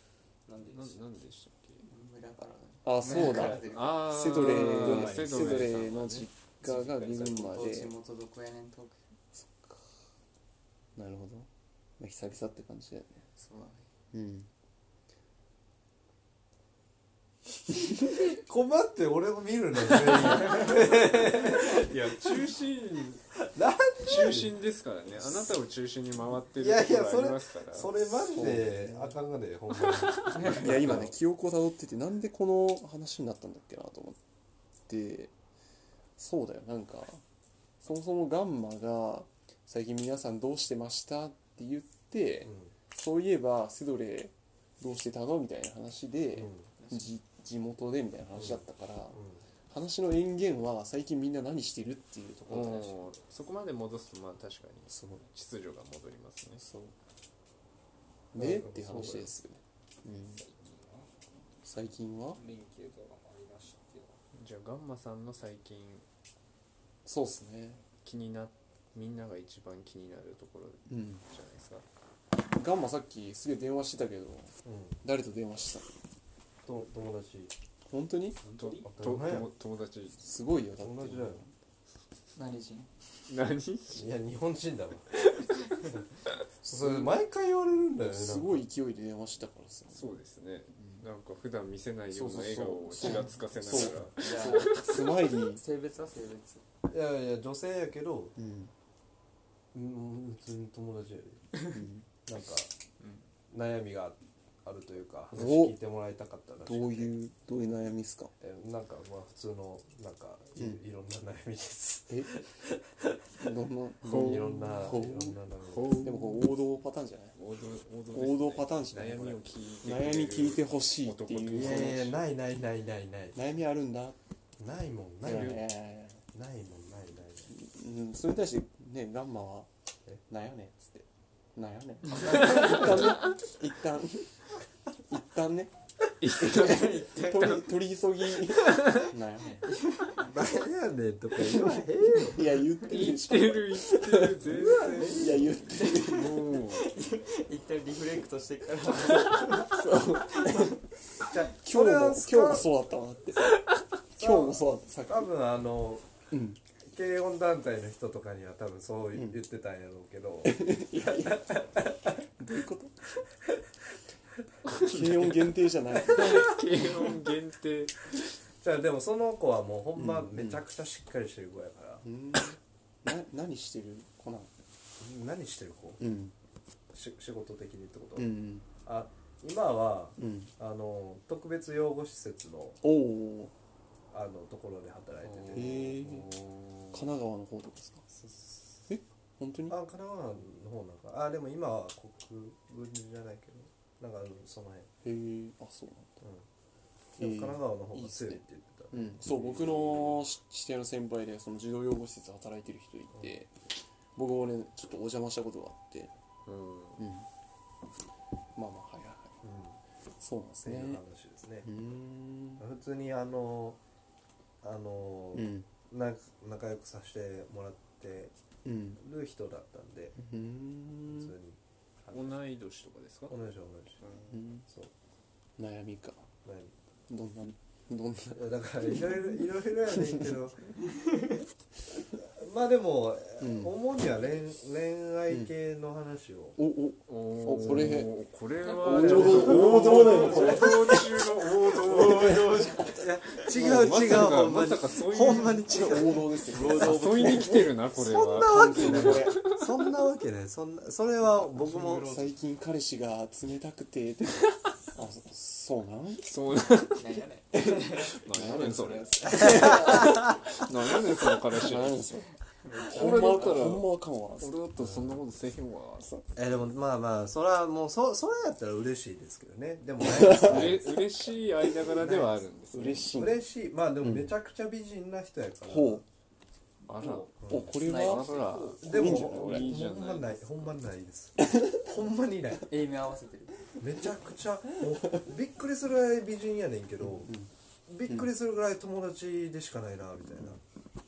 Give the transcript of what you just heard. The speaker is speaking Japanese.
なんでななんでしたっけ裏からあそうだ裏からというかあーセドレーがセセドレドレーさんーの実家が群馬どっちで元どこやねんとなるほど、まあ、久々って感じだよねそうだねうん困って俺を見るの全員いや中心なん中心ですからねあなたを中心に回ってるといやいやこそろれありますからそれマジであかんがねほんまに いや今ね記憶をたどっててなんでこの話になったんだっけなと思ってそうだよなんかそもそもガンマが「最近皆さんどうしてました?」って言って、そういえばセドレーどうしてたのみたいな話うんでう、んじ地元でみたいな話だったから、話の延源は最近みんな何してるっていうところだったらしいおーそこまで戻すとまあ確かにすごい秩序が戻りますねそうねなんっかていう話ですよね、うん、最近は連休とかもありましたけどじゃあガンマさんの最近そうっすね気になみんなが一番気になるところうんじゃないですかガンマさっきすげえ電話してたけどうん誰と電話したと友達本当に本当とにと当たり前やと友達すごいよだって友達だよ何人何いや日本人だ わそれ毎回言われるんだよねすごい勢いで電話してたからさそうですねうんなんか普段見せないようなそうそう笑そう顔をちらつかせながらいやスマイリー性別は性別いやいや女性やけどうん、うん普通に友達やでうん、なんか悩みがあるというかお話聞いてもらいたかったらしくてどういうどういう悩みっすかえなんかまあ普通のなんかい,、うんろんな悩みですえどんなほういろんないろほんうな悩みほでもこれ王道パターンじゃない王道王道ですね王道パターンじゃない悩みを聞いてくれる悩み聞いてほしいっていういそやのいやないないないないない悩みあるんだないもんないもんないねもんないないうん、それに対してねガンマはえ「なんやねん」っつって「なんやねん」 一旦ね一旦一旦ね取り取り急ぎ「なんやねないなんやねんとか言わへんよん」いや言ってる言でっしてる言ってるょいや言ってる全然もう一旦リフレクトしてから今そ日れもは今日もそうだったわって今日もそうだったさっき多分あのうん軽音団体の人とかには多分そう言ってたんやろうけど、いやいやどういうこと軽音限定じゃない軽音限定じゃあでもその子はもうほんまうんめちゃくちゃしっかりしてる子やから、うんな何してる子なの何してる子うんし仕事的にってこと、うんあ今はうんあの特別養護施設のおおあのところで働いてへてえ神奈川の方とかですかえ本当にあ神奈川の方なんかあでも今は国分じゃないけどなんかあのその辺、へえあそううん、でもへ神え奈川の方が強いって言ってた、なんだ、うん、そう僕のし指定の先輩でその児童養護施設で働いてる人いて、僕もねちょっとお邪魔したことがあって、うんうん、まあまあはいはいはいそうなんですうん、っていうね話ですねうーん普通にあのあの、うんなんか仲良くさせてもらってうんる人だったんで、う普ーん通に同い年とかですか同じ同じうんそう悩みか何どんなどんないやだからいろいろいろいろやねんけど まあでも、うん主には恋恋愛系の話を、おおおーこれこれは王道王道だよこれ王道中の王道違まさかまさかそういうに違王道ですよ 誘いに来てるなこれそんなはわけないそんなわけないそんなそれは僕も最近彼氏が冷たくてあそそうなんそうな何やね何やねんそれ何やねんその彼氏知らないんですよこほんれまだあったからんほんまあかんわ俺だったらそんなことせえへんわえでもまあまあそれはもうそそれやったら嬉しいですけどねでもねうれ嬉しい間柄ではあるんですね嬉しい嬉しいまあでもうんめちゃくちゃ美人な人やから、ほあらうおこれないはあでいいんもじゃないほ俺いいじゃんなまいないほんまないですほんまにないエイム合わせてるめちゃくちゃもうびっくりするぐらい美人やねんけど、びっくりするぐらい友達でしかないなみたいな、